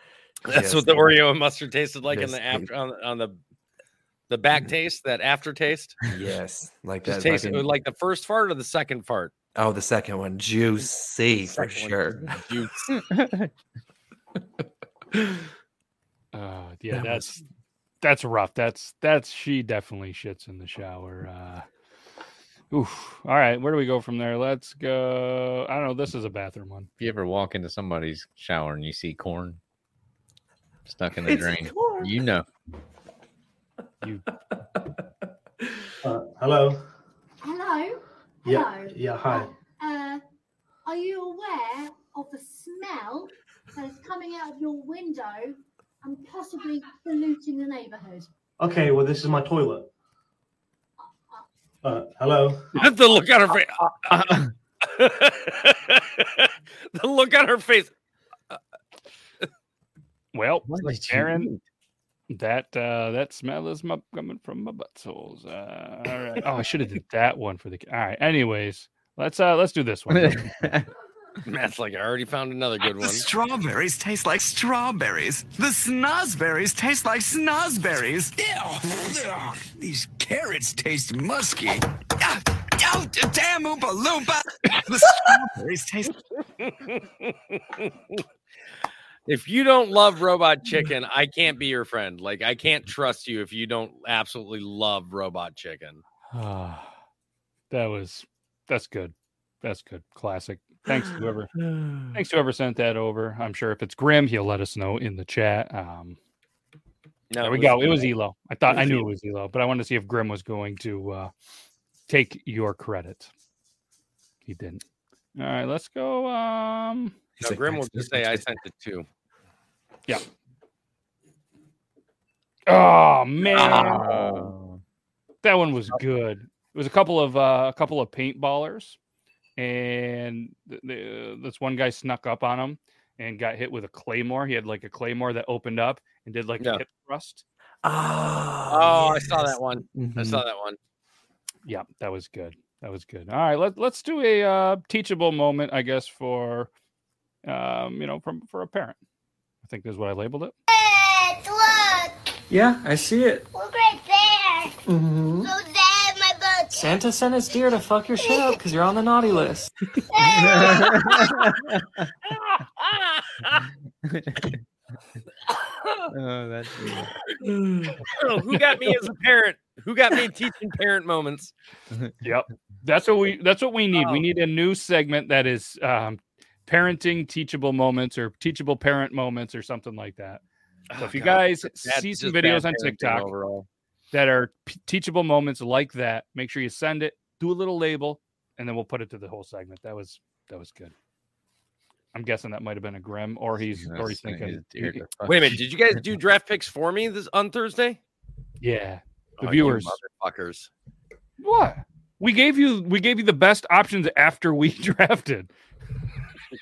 That's Just what the Oreo and mustard tasted like in the the- after on, on the the back taste, that aftertaste. Yes, like Just that. taste fucking- like the first fart or the second fart. Oh, the second one, juicy for sure. one, juice. Uh, yeah, That that's that's rough. That's that's she definitely shits in the shower. Uh, oof. All right, where do we go from there? Let's go. I don't know. This is a bathroom one. If you ever walk into somebody's shower and you see corn stuck in the It's drain, corn. you know. You Uh, hello. Hello. Yeah. Hello. Yeah. Hi. Uh, uh, are you aware of the smell that is coming out of your window and possibly polluting the neighbourhood? Okay. Well, this is my toilet. Uh, hello. the look on her face. Uh, uh, the look on her face. well, What Aaron. That uh, that smell is my, coming from my buttholes. Uh, all right. Oh, I should have did that one for the. All right. Anyways, let's uh let's do this one. Matt's like, I already found another good The one. strawberries taste like strawberries. The snozberries taste like snozberries. Ew, ugh, These carrots taste musky. Ah, Oh, damn Oompa Loompa. The strawberries taste. if you don't love robot chicken, I can't be your friend. Like I can't trust you if you don't absolutely love robot chicken. Ah, that was that's good. That's good. Classic. Thanks to whoever thanks to whoever sent that over. I'm sure if it's Grim, he'll let us know in the chat. Um No, there we go. It was Elo. I thought I knew Elo. it was Elo, but I wanted to see if Grim was going to uh take your credit. He didn't. All right, let's go. Um No, Grim will just say I sent it too. Yeah. Oh man. Ah. That one was good. It was a couple of uh, a couple of paintballers, and th- the, this one guy snuck up on him and got hit with a claymore. He had like a claymore that opened up and did like Yeah. a hip thrust. Oh, I saw that one. I Mhm. saw that one. Yeah, that was good. That was good. All right, let, let's do a uh, teachable moment, I guess, for um, you know, from for a parent. I think is what I labeled it. Look, Yeah, I see it. look right there. Mm-hmm. Look there, my butt. Santa sent his deer to fuck your shit up because you're on the naughty list. oh, that's Oh, who got me as a parent? Who got me teaching parent moments? Yep. That's what we that's what we need. Oh. We need a new segment that is um parenting teachable moments or teachable parent moments or something like that. So oh, if you Oh, God, guys that's see some videos on parenting TikTok overall. that are p- teachable moments like that, make sure you send it, do a little label, and then we'll put it to the whole segment. That was that was good. I'm guessing that might have been a Grim, or he's or he's thinking. dear he- Wait a minute. Did you guys do draft picks for me this on Thursday? Yeah, the Oh, viewers. motherfuckers. What? We gave you we gave you the best options after we drafted.